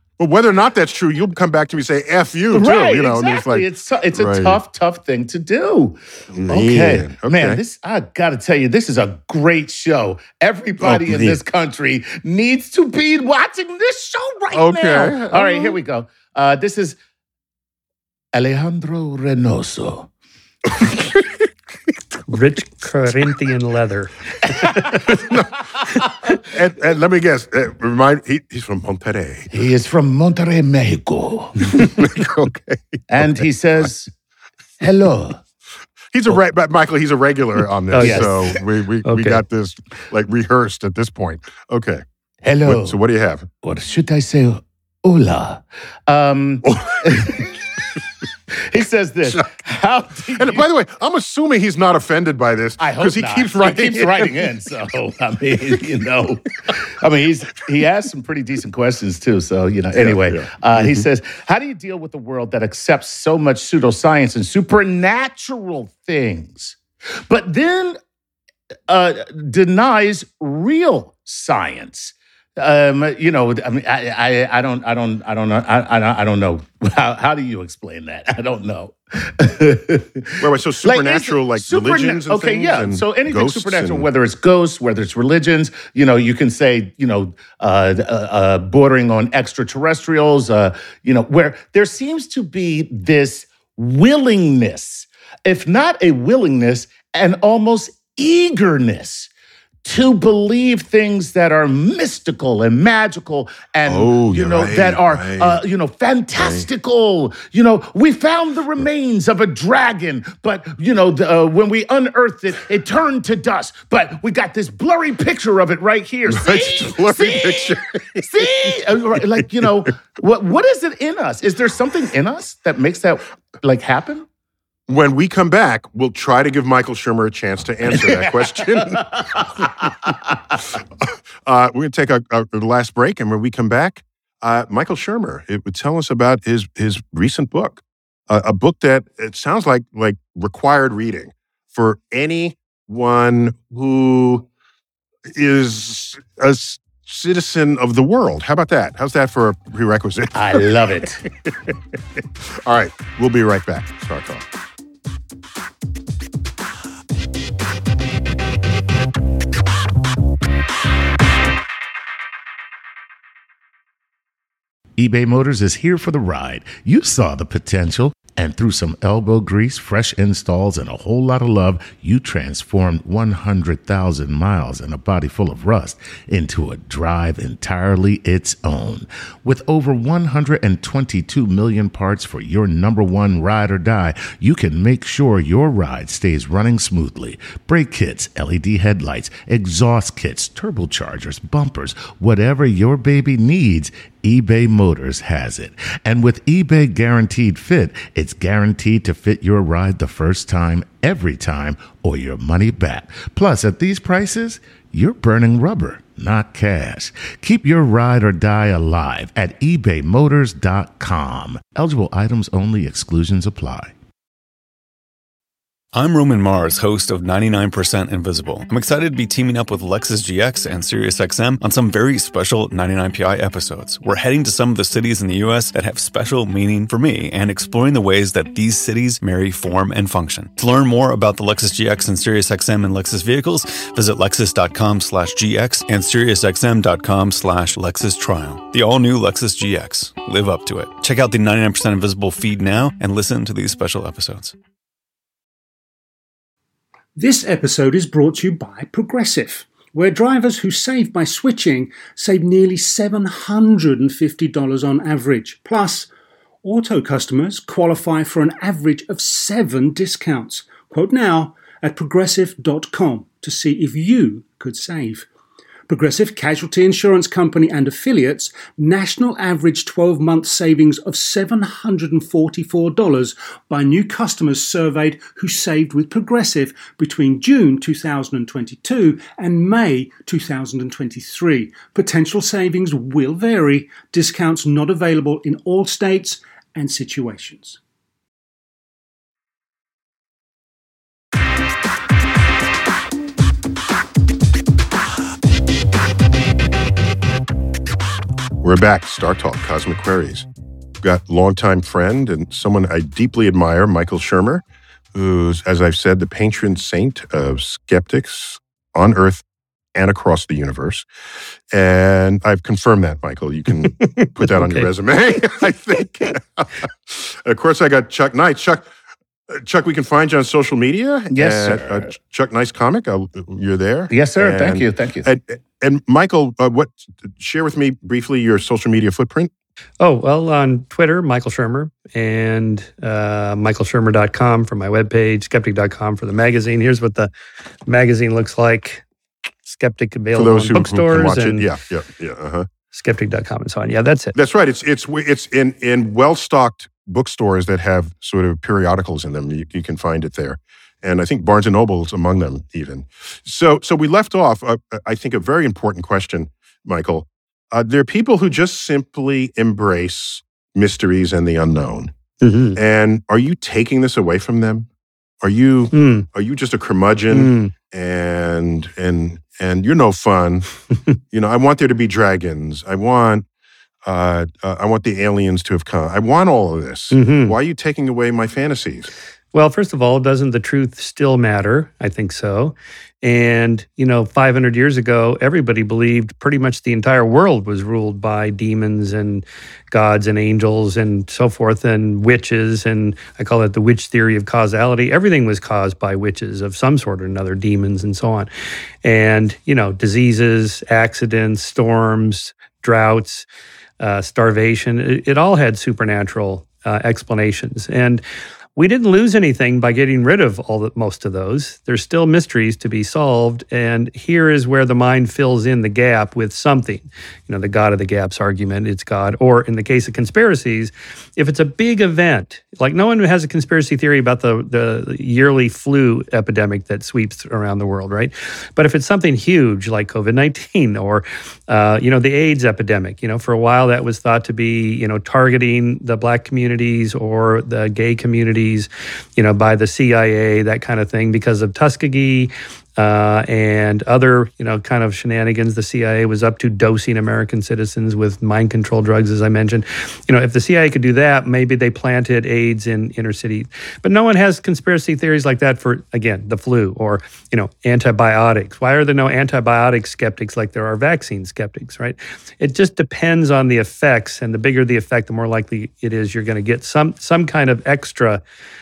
But whether or not that's true, you'll come back to me and say "f you" too. right, you know, exactly. it's It's tou- it's a Right. tough, tough thing to do. like, Okay. man, man, this I gotta tell you, this is a great show. Everybody Oh, in this country needs to be watching this show right Okay. now. All right, here we go. Uh, this is Alejandro Reynoso. Rich Corinthian leather. and, and let me guess. Uh, remind he, he's from Monterrey. He is from Monterrey, Mexico. okay, and he says, Hello. he's a re- Michael. He's a regular on this, Oh, yes. so we we, we got this like rehearsed at this point. Okay, Hello. What- so what do you have? or should I say, hola? Um, he says this. How And by the way, I'm assuming he's not offended by this I hope because he not. keeps writing. He keeps writing in. So I mean, you know, I mean, he's he asked some pretty decent questions too. So you know, anyway, yeah. Uh, he says, "How do you deal with a world that accepts so much pseudoscience and supernatural things, but then uh, denies real science. Um, you know, I mean, I, I, I don't, I don't, I don't know, I, I, I don't know. How, how do you explain that? I don't know. Wait, wait, so supernatural, like, superna- religions and okay, yeah. So anything supernatural, and- whether it's ghosts, whether it's religions, you know, you can say, you know, uh, uh, uh, bordering on extraterrestrials, uh, you know, where there seems to be this willingness, if not a willingness, an almost eagerness to believe things that are mystical and magical and Oh, you know right, that are right. uh, you know fantastical. You know we found the remains of a dragon but you know the, uh, when we unearthed it it turned to dust. But we got this blurry picture of it right here. Right, see? blurry see? picture. see? Uh, like you know what what is it in us? Is there something in us that makes that like happen When we come back, we'll try to give Michael Shermer a chance to answer that question. uh, we're going to take a, a, a last break, and when we come back, uh, Michael Shermer it would tell us about his his recent book, uh, a book that it sounds like like required reading for anyone who is a citizen of the world. How about that? How's that for a prerequisite? i love it All right, we'll be right back. Star Talk. eBay Motors is here for the ride. You saw the potential, and through some elbow grease, fresh installs, and a whole lot of love, you transformed 100,000 miles and a body full of rust into a drive entirely its own. With over 122 million parts for your number one ride or die, you can make sure your ride stays running smoothly. Brake kits, LED headlights, exhaust kits, turbochargers, bumpers, whatever your baby needs, eBay Motors has it. And with eBay Guaranteed Fit, it's guaranteed to fit your ride the first time, every time, or your money back. Plus, at these prices, you're burning rubber, not cash. Keep your ride or die alive at ebaymotors.com. Eligible items only, exclusions apply. I'm Roman Mars, host of 99% Invisible. I'm excited to be teaming up with Lexus GX and SiriusXM on some very special 99PI episodes. We're heading to some of the cities in the US that have special meaning for me and exploring the ways that these cities marry form and function. To learn more about the Lexus GX and SiriusXM and Lexus vehicles, visit lexus.com slash GX and SiriusXM.com slash Lexus Trial. The all-new Lexus GX. Live up to it. Check out the 99% Invisible feed now and listen to these special episodes. This episode is brought to you by Progressive, where drivers who save by switching save nearly $750 on average. Plus, auto customers qualify for an average of seven discounts. Quote now at progressive.com to see if you could save. Progressive Casualty Insurance Company and affiliates national average 12 month savings of $744 by new customers surveyed who saved with Progressive between June 2022 and May 2023. Potential savings will vary, discounts not available in all states and situations. We're back. Star Talk, Cosmic Queries. We've got longtime friend and someone I deeply admire, Michael Shermer, who's, as I've said, the patron saint of skeptics on Earth and across the universe. And I've confirmed that, Michael. You can put that on your resume, I think. of course, I got Chuck Nice. Chuck, Chuck, we can find you on social media. Yes, at, sir. uh, Chuck Nice Comic. Uh, you're there. Yes, sir. Thank you. Thank you. And, and Michael, uh, what? Share with me briefly your social media footprint. Oh, well, on Twitter, Michael Shermer, and uh, michaelshermer.com for my webpage, skeptic.com for the magazine. Here's what the magazine looks like Skeptic For available those on who, who can bookstores watch it, and yeah, yeah, yeah. Uh-huh. skeptic.com and so on. Yeah, that's it. That's right. It's it's it's in in well stocked bookstores that have sort of periodicals in them. You, you can find it there, and I think Barnes and Noble's among them even. So so we left off. Uh, I think a very important question, Michael. Uh, there are people who just simply embrace mysteries and the unknown. Mhm. And are you taking this away from them? Are you Mm, are you just a curmudgeon mm. and and and you're no fun? you know, I want there to be dragons. I want uh, uh, I want the aliens to have come. I want all of this. Mhm. Why are you taking away my fantasies? Well, first of all, doesn't the truth still matter? I think so. And, you know, 500 years ago, everybody believed pretty much the entire world was ruled by demons and gods and angels and so forth and witches. And I call it the witch theory of causality. Everything was caused by witches of some sort or another, demons and so on. And, you know, diseases, accidents, storms, droughts, uh, starvation, it, it all had supernatural uh, explanations. And we didn't lose anything by getting rid of all the, most of those. There's still mysteries to be solved, and here is where the mind fills in the gap with something. You know, the God of the gaps argument, it's God. Or in the case of conspiracies, if it's a big event, like no one has a conspiracy theory about the, the yearly flu epidemic that sweeps around the world, right? But if it's something huge like COVID 19 or, uh, you know, the AIDS epidemic, you know, for a while that was thought to be, you know, targeting the black communities or the gay you know, by the CIA, that kind of thing, because of Tuskegee uh, and other, you know, kind of shenanigans the CIA was up to dosing American citizens with mind control drugs, as I mentioned. You know, if the CIA could do that, maybe they planted AIDS in inner city. But no one has conspiracy theories like that for, again, the flu or, you know, antibiotics. Why are there no antibiotic skeptics like there are vaccine skeptics, right? It just depends on the effects, and the bigger the effect, the more likely it is you're going to get some some kind of extra